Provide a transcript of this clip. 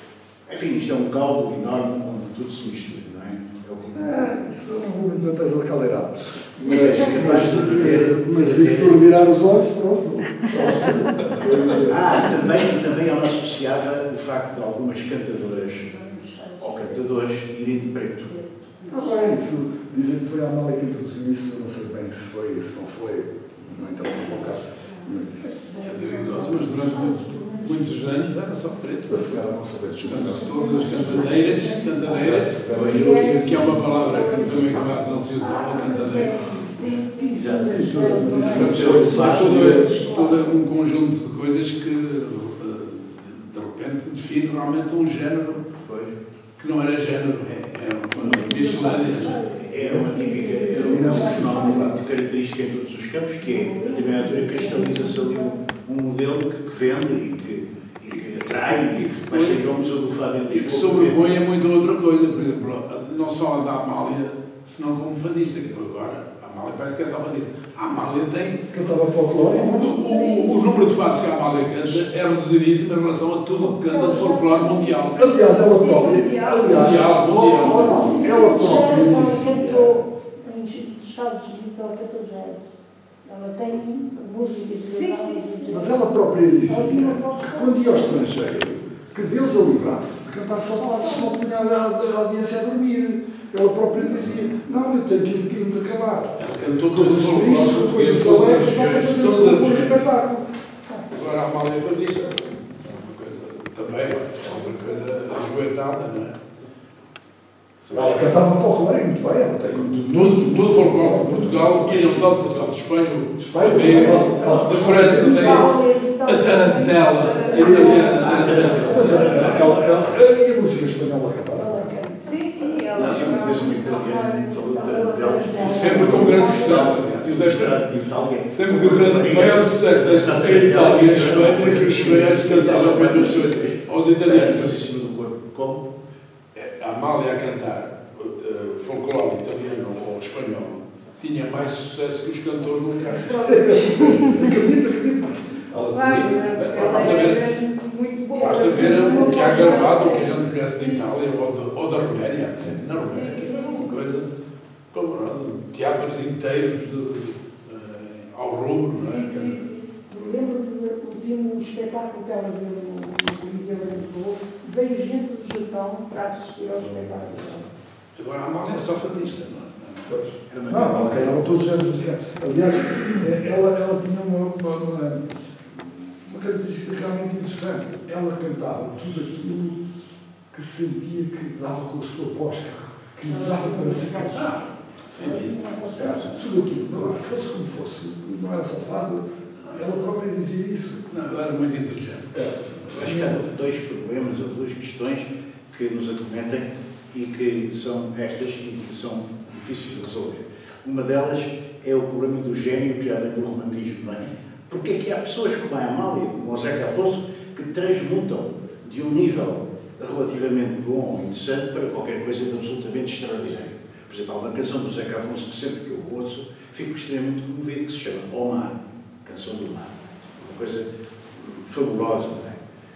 enfim, isto é um caldo enorme onde tudo se mistura, não é? É que- É, isso eu não vou muito na tese da caldeirada. Mas é ver- mas isso por virar os olhos, pronto. Ah, também, também ela associava o facto de algumas cantadoras ou cantadores irem de preto. Está bem, isso, dizem que foi a Amália que introduziu isso, eu não sei bem se foi, se não foi, não interessa em colocar. Mas isso, É mas durante muitos anos era só preto. senhora não sabe disso. Todas as cantadeiras, cantadeiras, que é uma palavra que também quase não se usava, cantadeira. Sim, sim. São faço- todo, um conjunto de coisas que eh, de repente define realmente um género que não era género, é. É uma típica, é um fenómeno muito característico em todos os campos, que é, a determinada altura, cristaliza-se ali um, modelo que, que vende e que, e que atrai e que depois chega ao Museu do Fado em E que sobrepõe a muita outra coisa, por exemplo, não se fala da Amália, senão como fadista, que agora a Amália parece que é só fadista. A Amália tem. Cantava folclore. O, o, o número de fados que a Amália canta é reduzidíssimo em relação a tudo o que canta de folclore mundial. Aliás, ela Sim, própria, mundial. aliás, Mundial, mundial. não, ela própria Ela disse, cantou em Estados Unidos, ela cantou jazz. Ela tem músicas Sim, sim, sim. mas ela própria dizia que quando ia ao estrangeiro, que Deus a livrasse de cantar só fases, senão punha a, a, a audiência a dormir. Ela própria dizia, não, eu tenho que ir intercalar. Ela Coisas tristes, coisas alegres, regiões, fazer um bom espetáculo. Agora a Amália é é uma coisa também, é outra coisa ajoelhada, não é? Ela cantava folclore muito bem, ela tem Todo, todo folclore de Portugal, e não só de Portugal, de Espanha, de Espanha, ela- França, a tarantela, a tarantela. Mas ela, ela, ela, e a música espanhola cantava. Sim, sim, ela. Nasci uma vez um italiano falou de delas. Sempre com grande sucesso. E. Sempre que o grande maior sucesso é em Itália e em Espanha, que os espanhóis cantavam para as coisas aos italianos. em cima do corpo. Como? A Amália a cantar eh, folclore italiano ou espanhol tinha mais sucesso que os cantores locais. Acredita. Ela Claro, mesmo muito boa. Basta ver o que há gravado, o que a gente conhece de Itália ou, da Roménia. Na Roménia, é uma coisa pavorosa. Teatros inteiros de, eh, ao rubro, não é? Sim, sim, sim. Lembro do último espetáculo que ela deu no em Lisboa, veio gente do Japão para assistir ao espetáculo. Agora a Amália é só fadista, não é? Pois. Era uma Não, ela cantava todos os géneros musicais. Aliás, eh, ela, ela tinha uma, uma, uma, uma característica realmente interessante. Ela cantava tudo aquilo que sentia que dava com a sua voz, que lhe dava para se cantar. É tudo aquilo, não, fosse como fosse, não era só fado, ela própria dizia isso. Não, ela era muito inteligente. É. Acho que há dois problemas ou duas questões que nos acometem e que são estas e que são difíceis de resolver. Uma delas é o problema do gênio que já vem do romantismo, não é? Porque é que há pessoas como a Amália, como o Zeca Afonso, que transmutam de um nível relativamente bom ou interessante para qualquer coisa de absolutamente extraordinário. Por exemplo, há uma canção do Zeca Afonso que sempre que eu ouço fico extremamente comovido, que se chama O Mar, Canção do Mar. Uma coisa fabulosa, não é?